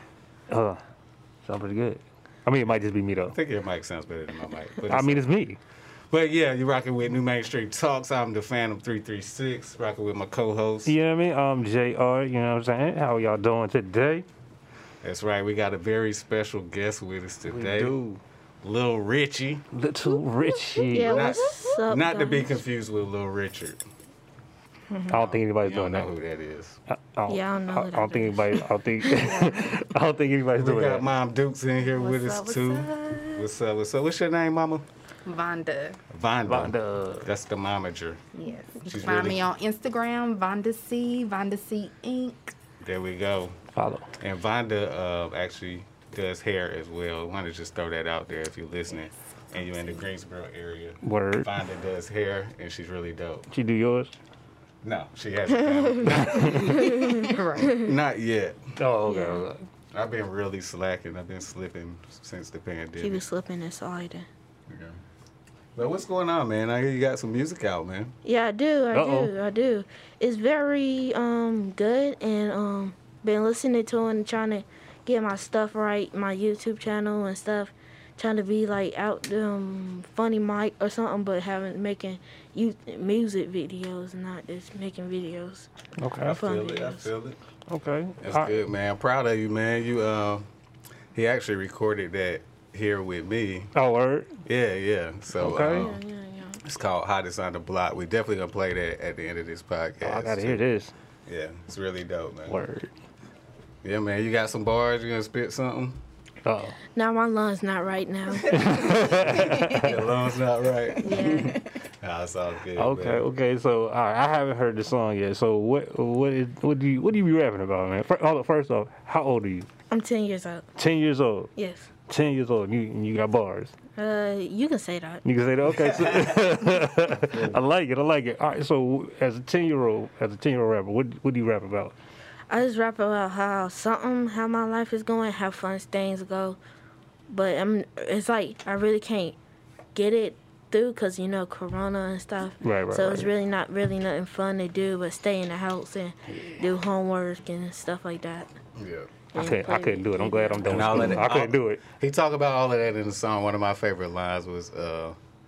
Uh, sound pretty good. I mean, it might just be me though. I think your mic sounds better than my mic. But, I it's- mean, it's me. but yeah, you're rocking with New Mainstream Talks. I'm the Phantom 336, rocking with my co host. You know what I mean? Um, Jr. You know what I'm saying? How y'all doing today? That's right, we got a very special guest with us today. Lil Richie. Little Richie. Yeah, Not, what's up? not to be guys? confused with Lil Richard. I don't think anybody's You doing don't know that. who that is. I don't, Yeah, I don't know I, who that don't think is. anybody. I don't think. I don't think anybody's We doing got that. Mom Dukes in here with What's us up, what's too. up? What's up? What's up? What's your name, Mama? Vonda. Vonda. Vonda. That's the momager. Yes. You can She's find really- me on Instagram, Vonda C, Vonda C Inc. There we go. Follow. And Vonda uh, actually does hair as well. Want to just throw that out there if you're listening and you're in the Greensboro area. Word. Vonda does hair and she's really dope. She do yours? No, she hasn't. right. Not yet. Oh, okay. Yeah. okay. I've been really slacking. I've been slipping since the pandemic. She was slipping and sliding. Yeah. But what's going on, man? I hear you got some music out, man. Yeah, I do. I Uh-oh. do. I do. It's very um good and um been listening to and trying to get my stuff right, my YouTube channel and stuff. Trying to be like out um funny mic or something, but haven't making you music videos, not just making videos. Okay. Fun feel it. I videos. feel it. Okay. That's I- good, man. I'm proud of you, man. You uh, he actually recorded that here with me. Oh, word. Yeah, yeah. So Okay. um, Yeah, yeah, yeah. it's called Hottest on the Block. We definitely gonna play that at the end of this podcast. Oh, I gotta too. hear this. Yeah, it's really dope, man. Word. Yeah, man. You got some bars? You gonna spit something? Oh. Now my lungs not right now. Your lungs not right. yeah. Nah, it's all good. Okay. man. Okay. So, all right, I haven't heard the song yet. So, what? What? Is, what do you? What do you be rapping about, man? Fir- hold up, First off, how old are you? I'm ten years old. Ten years old. Yes. Ten years old. And you and you got bars. Uh you can say that. You can say that. Okay. So, I like it. I like it. All right. So, as a ten year old, as a ten year old rapper, what what do you rap about? I just rap about how something, how my life is going, how fun things go, but I'm. It's like I really can't get it through because you know Corona and stuff. Right, right, So it's right. really not really nothing fun to do but stay in the house and do homework and stuff like that. Yeah. I couldn't. I couldn't do it. I'm glad I'm done. And with all of school. that- I couldn't do it. He talked about all of that in the song. One of my favorite lines was, uh,